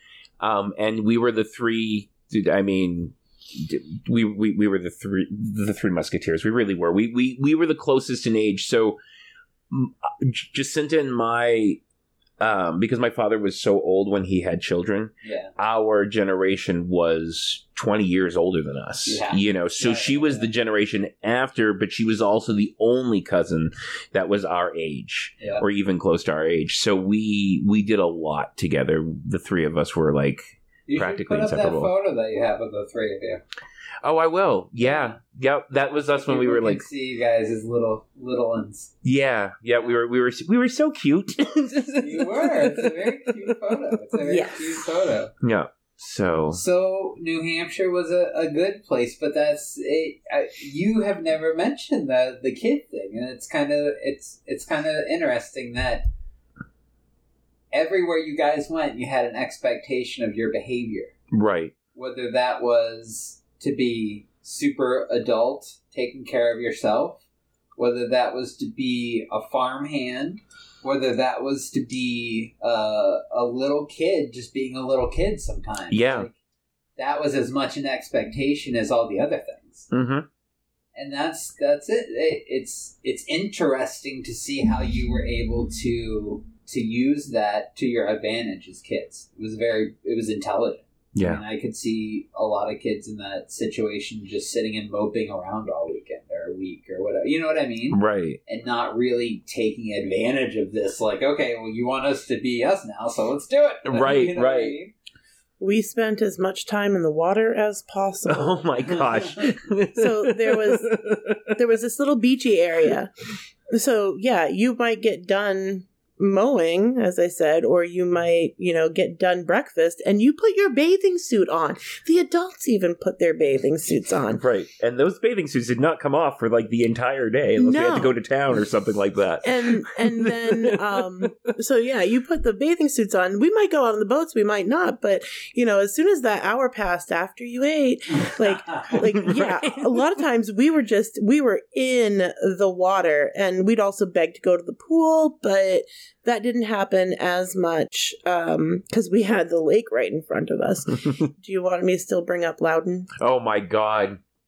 Um, and we were the three. I mean, we, we we were the three the three musketeers. We really were. We we we were the closest in age. So m- uh, Jacinta and my, um, because my father was so old when he had children, Yeah. our generation was 20 years older than us Yeah. you know so Yeah, she yeah, was yeah. the generation after but she was also the only cousin that was our age Yeah. or even close to our age so we we did a lot together the three of us were like You Practically should put inseparable. up that photo that you have of the three of you. oh i will yeah yep that was us when we People were can like see you guys as little little ones. yeah yeah we were we were we were so cute You were. It's a very cute photo. It's a very Yes. cute photo. yeah so So New Hampshire was a, a good place, but that's it. I, you have never mentioned the the kid thing, and it's kind of it's it's kind of interesting that everywhere you guys went, you had an expectation of your behavior, right whether that was to be super adult, taking care of yourself, whether that was to be a farmhand, whether that was to be uh, a little kid, just being a little kid sometimes. Yeah. Like, that was as much an expectation as all the other things. mm-hmm And that's that's it. it. It's it's interesting to see how you were able to to use that to your advantage as kids. It was very it was intelligent. yeah And I could see a lot of kids in that situation just sitting and moping around all weekend or a week or whatever. You know what I mean? right And not really taking advantage of this. Like, okay, well, you want us to be us now, so let's do it. Right, You know what I right. mean? We spent as much time in the water as possible. oh my gosh So there was- there was this little beachy area. So yeah, you might get done mowing, as I said, or you might, you know, get done breakfast and you put your bathing suit on. The adults even put their bathing suits on. Right. And those bathing suits did not come off for like the entire day unless we had to No. go to town or something like that. And and then um so yeah, you put the bathing suits on. We might go out on the boats, we might not, but you know, as soon as that hour passed after you ate, like like yeah a lot of times we were just we were in the water and we'd also beg to go to the pool but that didn't happen as much um because we had the lake right in front of us do you want me to still bring up loudon oh my god.